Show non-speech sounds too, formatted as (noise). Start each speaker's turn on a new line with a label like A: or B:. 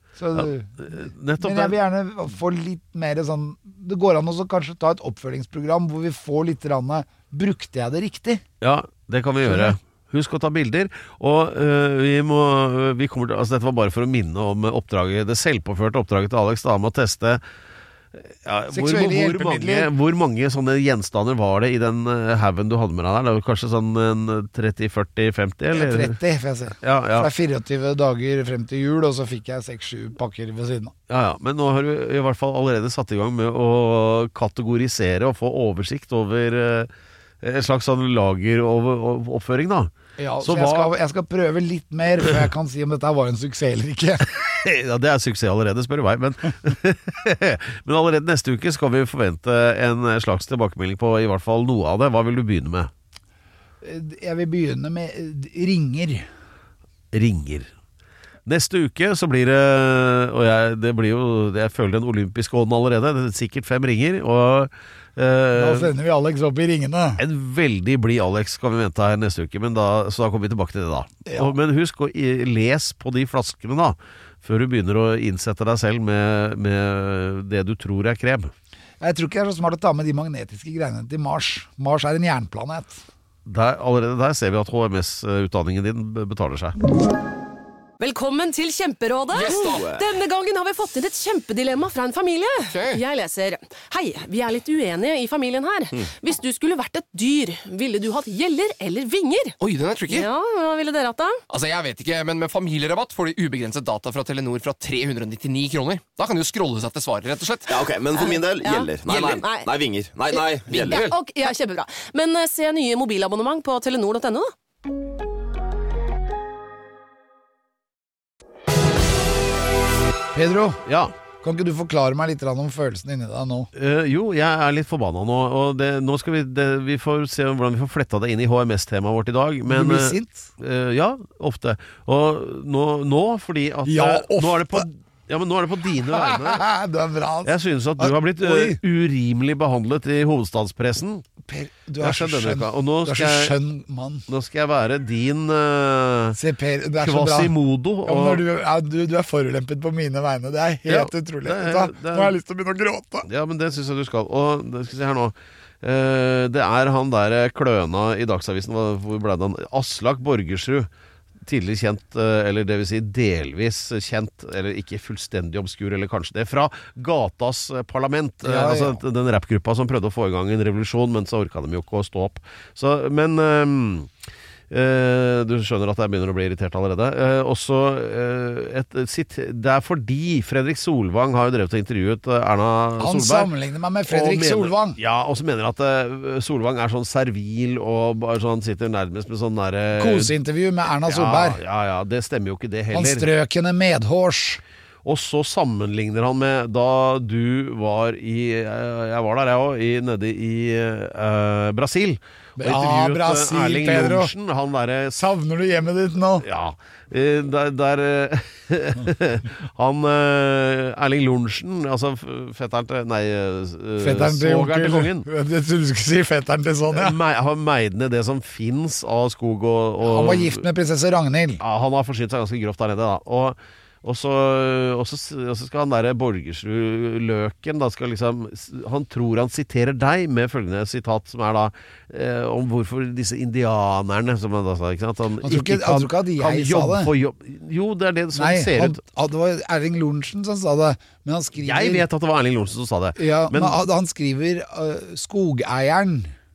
A: Så,
B: Nettopp.
A: men jeg
B: det.
A: vil gjerne få litt mer sånn Det går an å så kanskje ta et oppfølgingsprogram hvor vi får litt grann, Brukte jeg det riktig?
B: Ja, det kan vi gjøre. Husk å ta bilder. Og øh, vi må øh, vi kommer til, altså Dette var bare for å minne om oppdraget det selvpåførte oppdraget til Alex da med å teste eh, ja, hvor,
A: Seksuelle
B: hvor, mange,
A: hjelpemidler.
B: hvor mange sånne gjenstander var det i den øh, haugen du hadde med deg der? Det var kanskje sånn en 30-40-50?
A: Jeg
B: eller?
A: er 30, får jeg si.
B: Ja, ja.
A: For det er 24 dager frem til jul, og så fikk jeg 6-7 pakker ved siden av.
B: Ja, ja, Men nå har du i hvert fall allerede satt i gang med å kategorisere og få oversikt over eh, en slags sånn lageroppføring, da.
A: Ja, så
B: Så
A: jeg,
B: hva-
A: skal, jeg skal prøve litt mer før jeg kan si om dette var en suksess eller ikke. (laughs)
B: (laughs) Ja, Det er suksess allerede, spør du meg. Men, (laughs) men allerede neste uke skal vi forvente en slags tilbakemelding på i hvert fall noe av det. Hva vil du begynne med?
A: Jeg vil begynne med eh, ringer.
B: Ringer. Neste uke så blir det Og jeg, det blir jo, jeg føler den olympiske ånden allerede. Det er sikkert fem ringer. Og
A: Da
B: eh,
A: sender vi Alex opp i ringene.
B: En veldig blid Alex kan vi vente her neste uke, men da, så da kommer vi tilbake til det da.
A: Ja.
B: Og, men husk å i- les på de flaskene da, før du begynner å innsette deg selv med, med det du tror er krem.
A: Jeg tror ikke det er så smart å ta med de magnetiske greiene til Mars. Mars er en jernplanet.
B: Der, allerede der ser vi at HMS-utdanningen din b- betaler seg.
C: Velkommen til Kjemperådet! Denne gangen har vi fått inn et kjempedilemma fra en familie. Jeg leser Hei, vi er litt uenige i familien her.
D: Hmm.
C: Hvis du skulle vært et dyr, ville du hatt gjeller eller vinger?
D: Oi, den er tricky.
C: Ja, hva ville dere hatt da?
D: Altså, jeg vet ikke, men Med familierabatt får du ubegrenset data fra Telenor fra 399 kroner. Da kan du scrolle seg til svaret, rett og slett.
E: Ja, ok, Men for min del
C: Ja.
E: gjeller. Nei,
C: Gjeller?
E: nei,
C: Nei.
E: nei, vinger. Nei, nei,
C: Ja,
E: gjeller.
C: ok, ja kjempebra. Men eh, se nye mobilabonnement på telenor.no, da.
A: Pedro,
B: Ja,
A: kan ikke du forklare meg litt grann om følelsen inni deg nå?
B: Eh, jo, jeg er litt forbanna nå, og det, nå skal vi, det, vi får se hvordan vi får fletta det inn i HMS-temaet vårt i dag. Men,
A: du blir
B: eh,
A: sint?
B: Eh, ja, ofte. Og nå, nå fordi at
A: Ja,
B: eh, Nå er det på,
A: ofte.
B: ja, men nå er det på dine vegne.
A: (laughs) du er bra. ass.
B: Jeg synes at du har blitt ø,
A: Oi.
B: urimelig behandlet i hovedstadspressen.
A: Per, du
B: Jeg
A: er så
B: skjønner det
A: skjønn.
B: ikke, og nå
A: Du er så
B: skal jeg-
A: skjønn mann.
B: Nå skal jeg være din ø,
A: Se, Per, du er så bra.
B: Quasimodo.
A: Ja, men
B: og-
A: når du, ja, du, du er forulempet på mine vegne. Det er helt
B: Ja,
A: utrolig.
B: det er-
A: Vet du hva?
B: det er-
A: Nå har jeg lyst til å begynne å gråte.
B: Ja, men det syns jeg du skal. Og det skal vi se her nå. Eh, det er han der eh, kløna i Dagsavisen, hva- hvor ble det han? Aslak Borgersrud. Tidligere kjent, eh, eller det vil si delvis kjent, eller ikke fullstendig obskur, eller kanskje det, fra Gatas eh, Parlament. Eh,
A: Ja, ja.
B: Altså den rappgruppa som prøvde å få i gang en revolusjon, men så orka de jo ikke å stå opp. Så, men eh, Eh, Du skjønner at jeg begynner å bli irritert allerede. Eh, Også eh, et sitt Det er fordi Fredrik Solvang har jo drevet og intervjuet eh, Erna
A: Han
B: Solberg.
A: sammenligner meg med Fredrik
B: Og mener-
A: Solvang.
B: Ja, og så mener at eh, Solvang er sånn servil og bare sånn sitter nærmest med sånn derre
A: Koseintervju med Erna Solberg.
B: Ja, ja, ja, det stemmer jo ikke det
A: Han
B: heller.
A: strøk henne medhårs.
B: Og så sammenligner han med da du var i eh, Jeg var der, jeg òg, nede i eh, Brasil. Og
A: Ja,
B: intervjuet, eh,
A: Brasil,
B: Erling
A: Pedro.
B: Lorentzen, han derre
A: Savner du hjemmet ditt nå?
B: ja. eh, (laughs) Der, der eh, Han eh, Erling Lorentzen, altså f- fetteren til Nei, eh,
A: Fetteren til
B: svogeren til kongen.
A: (laughs) Jeg trodde du skulle si fetteren til sånn, ja.
B: Mei- Har meid ned det som fins av skog og, og
A: Han var gift med prinsesse Ragnhild.
B: ja, han har forsynt seg ganske grovt der nede, da. Og, og, så, og, så, og så skal han derre Borgersrud-løken da skal liksom Han tror han siterer deg med følgende sitat, som er da eh, om hvorfor disse indianerne, som han da sa, ikke sant Han,
A: Han tror ikke- han tror ikke at jeg sa
B: jobbe
A: det.
B: for jobb Jo, det er det som
A: Nei,
B: sånn ser
A: han,
B: ut.
A: ja, det var Erling Lorentzen som sa det, men han skriver
B: Jeg vet at det var Erling Lorentzen som sa det.
A: ja, men,
B: men,
A: han- han skriver øh, 'skogeieren'.